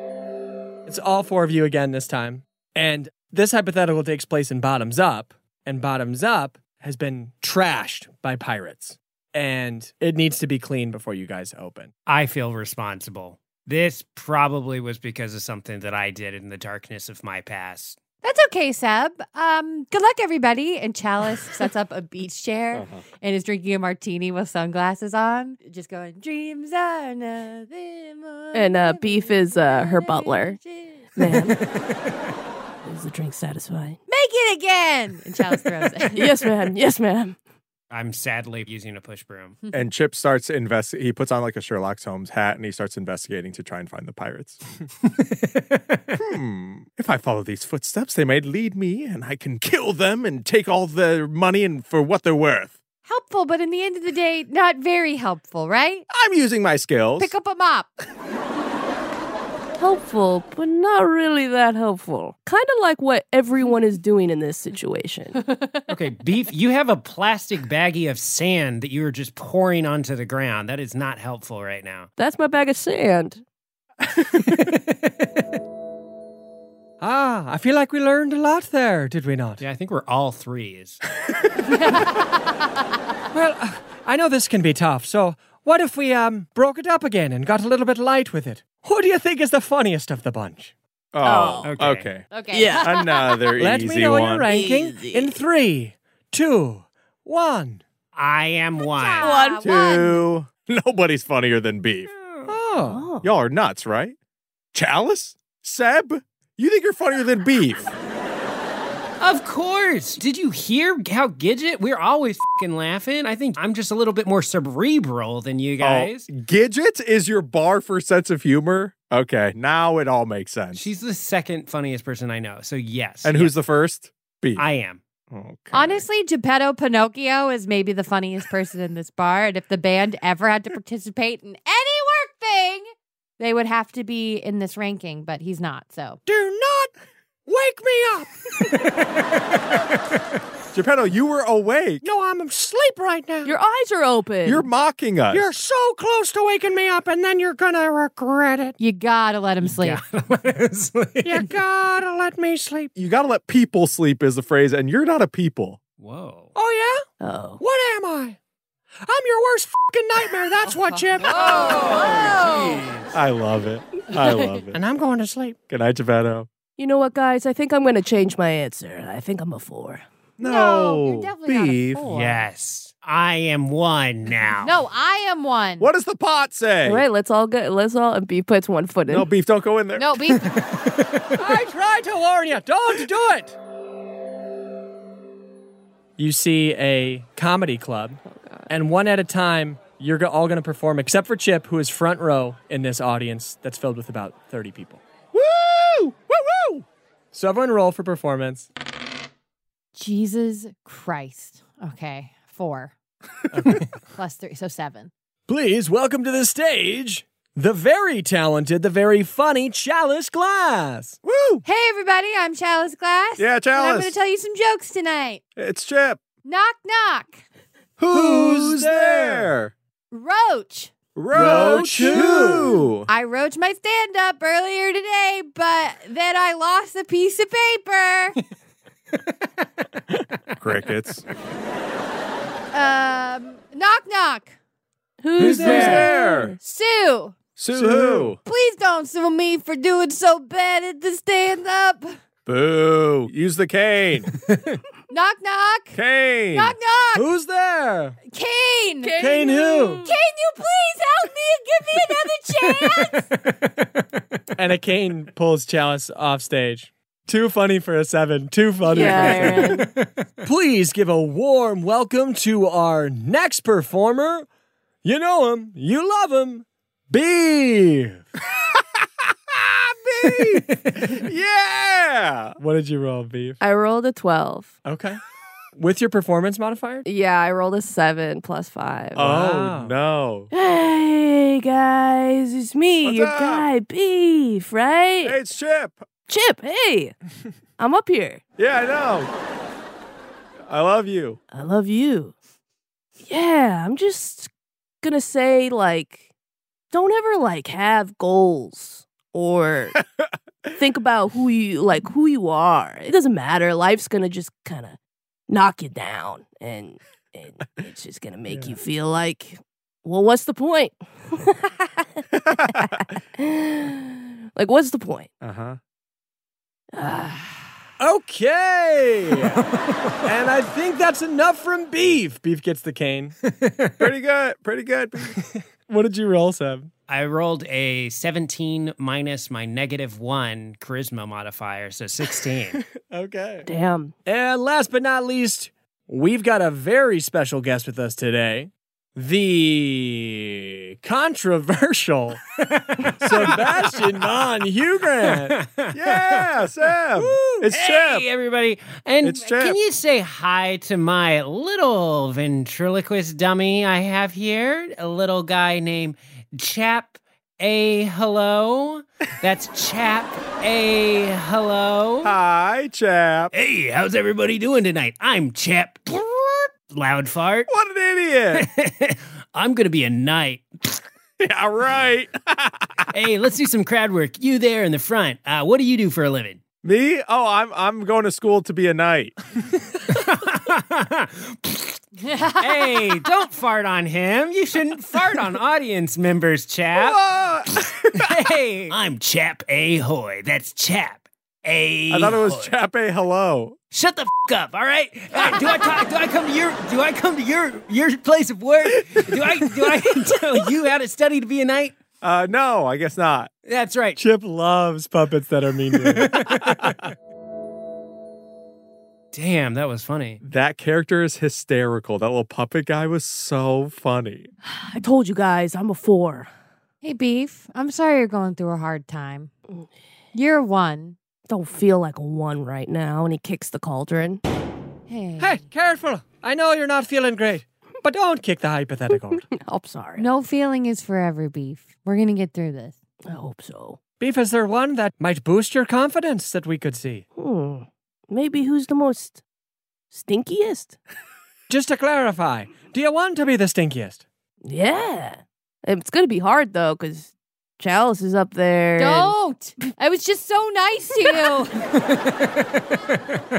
It's all four of you again this time. And this hypothetical takes place in Bottoms Up, and Bottoms Up has been trashed by pirates. And it needs to be cleaned before you guys open. I feel responsible. This probably was because of something that I did in the darkness of my past. That's okay, Seb. Um, good luck, everybody. And Chalice sets up a beach chair Uh-huh. and is drinking a martini with sunglasses on, just going, dreams are nothing more And, uh, than Beef is, uh, her butler. illusions." Ma'am. Is the drink satisfying? Make it again. And Chalice throws it. yes, ma'am. Yes, ma'am. I'm sadly using a push broom. And Chip starts invest. He puts on like a Sherlock Holmes hat and he starts investigating to try and find the pirates. hmm. If I follow these footsteps, they might lead me, and I can kill them and take all their money and for what they're worth. helpful, but in the end of the day, not very helpful, right? I'm using my skills. Pick up a mop. Helpful, but not really that helpful. Kind of like what everyone is doing in this situation. Okay, Beef, you have a plastic baggie of sand that you are just pouring onto the ground. That is not helpful right now. That's my bag of sand. Ah, I feel like we learned a lot there, did we not? Yeah, I think we're all threes. Well, uh, I know this can be tough, so what if we um broke it up again and got a little bit light with it? Who do you think is the funniest of the bunch? Oh, Oh. okay. Okay. Yeah. Another Let easy me know one. your ranking in three, two, one. I am one. Ah, Two. Nobody's funnier than Beef. Oh. Y'all are nuts, right? Chalice? Seb? You think you're funnier than Beef? Of course. Did you hear how Gidget? We're always fing laughing. I think I'm just a little bit more cerebral than you guys. Oh, Gidget is your bar for sense of humor? Okay, now it all makes sense. She's the second funniest person I know. So yes. and who's the first? Beef. I am. Okay. Honestly, Geppetto Pinocchio is maybe the funniest person in this bar. And if the band ever had to participate in any work thing, they would have to be in this ranking, but he's not. So Do not wake me up. Geppetto, you were awake. No, I'm asleep right now. Your eyes are open. You're mocking us. You're so close to waking me up, and then you're gonna regret it. you gotta let him sleep. You gotta let me sleep. you gotta let people sleep is the phrase, and you're not a people. Whoa. Oh yeah? oh. What am I? I'm your worst fucking nightmare. That's what, Chip. Oh. I love it. I love it. And I'm going to sleep. Good night, Geppetto. You know what, guys? I think I'm going to change my answer. I think I'm a four. Oh, No, Oh, you're definitely not a Beef. fool. Yes. I am one now. No, I am one. What does the pot say? All right, let's all go. Let's all. And B puts one foot in. No, Beef, don't go in there. No, beef. I tried to warn you. Don't do it. You see a comedy club, and one at a time, you're go- all going to perform, except for Chip, who is front row in this audience that's filled with about 30 people. Woo! Woo woo! So everyone roll for performance. Jesus Christ. Okay. Four. Plus three. So seven. Please welcome to the stage the very talented, the very funny Chalice Glass. Woo! Hey, everybody. I'm Chalice Glass. Yeah, and I'm going Chalice. to tell you some jokes tonight. It's Chip. Knock, knock. Who's there? Roach. Rochu. I roached my stand up earlier today, but then I lost a piece of paper. Crickets. um, knock, knock. Who's there? Sue. Sue who? Please don't sue me for doing so bad at the stand up. Boo. Use the cane. Knock, knock. cane. Knock, knock. Who's there? Kane. Kane. Kane who? Can you please help me and give me another chance? And a cane pulls Chalice off stage. Too funny for a seven. Too funny for a Yeah, seven. Aaron. Please give a warm welcome to our next performer. You know him, you love him, Beef. yeah. What did you roll, Beef? I rolled a twelve. Okay. With your performance modifier? Yeah, I rolled a seven plus five. Wow. Oh no. Hey guys, it's me, What's your up? guy Beef, right? Hey, it's Chip. Chip, hey, I'm up here. Yeah, I know. I love you. I love you. Yeah, I'm just gonna say like, don't ever like have goals or think about who you like who you are. It doesn't matter. Life's gonna just kind of knock you down, and, and it's just gonna make you feel like, well, what's the point? Uh-huh. like, what's the point? Uh huh. Ah. Okay. and I think that's enough from Beef. Beef gets the cane. pretty good. Pretty good. What did you roll, Seb? I rolled a 17 minus my negative one charisma modifier, so 16. Okay. Damn. And last but not least, we've got a very special guest with us today. The controversial Sebastian Von Hugran. Yeah, Sam. It's hey, Chip. everybody. And It's Chip. can you say hi to my little ventriloquist dummy I have here? A little guy named Chap A Hello. That's Chap A Hello. Hi, chap. Hey, how's everybody doing tonight? I'm Chap. Loud fart. What an idiot. I'm going to be a knight. yeah, right. hey, let's do some crowd work. You there in the front. Uh, what do you do for a living? Me? Oh, I'm I'm going to school to be a knight. hey, don't fart on him. You shouldn't fart on audience members, chap. Ah! hey, I'm Chap Ahoy. That's Chap. A. I thought it was Chap A hello. Shut the f- up, all right? All right, do I talk, do I come to your do I come to your your place of work? Do I do I tell you how to study to be a knight? Uh no, I guess not. That's right. Chip loves puppets that are mean to him. Damn, that was funny. That character is hysterical. That little puppet guy was so funny. I told you guys, I'm a four. Hey, Beef, I'm sorry you're going through a hard time. You're one. Don't feel like a one right now. And he kicks the cauldron. Hey. Hey, careful. I know you're not feeling great, but don't kick the hypothetical. I'm sorry. No feeling is forever, Beef. We're going to get through this. I hope so. Beef, is there one that might boost your confidence that we could see? Hmm. Maybe who's the most stinkiest? Just to clarify, do you want to be the stinkiest? Yeah. It's going to be hard, though, because Chalice is up there. and- Don't! I was just so nice to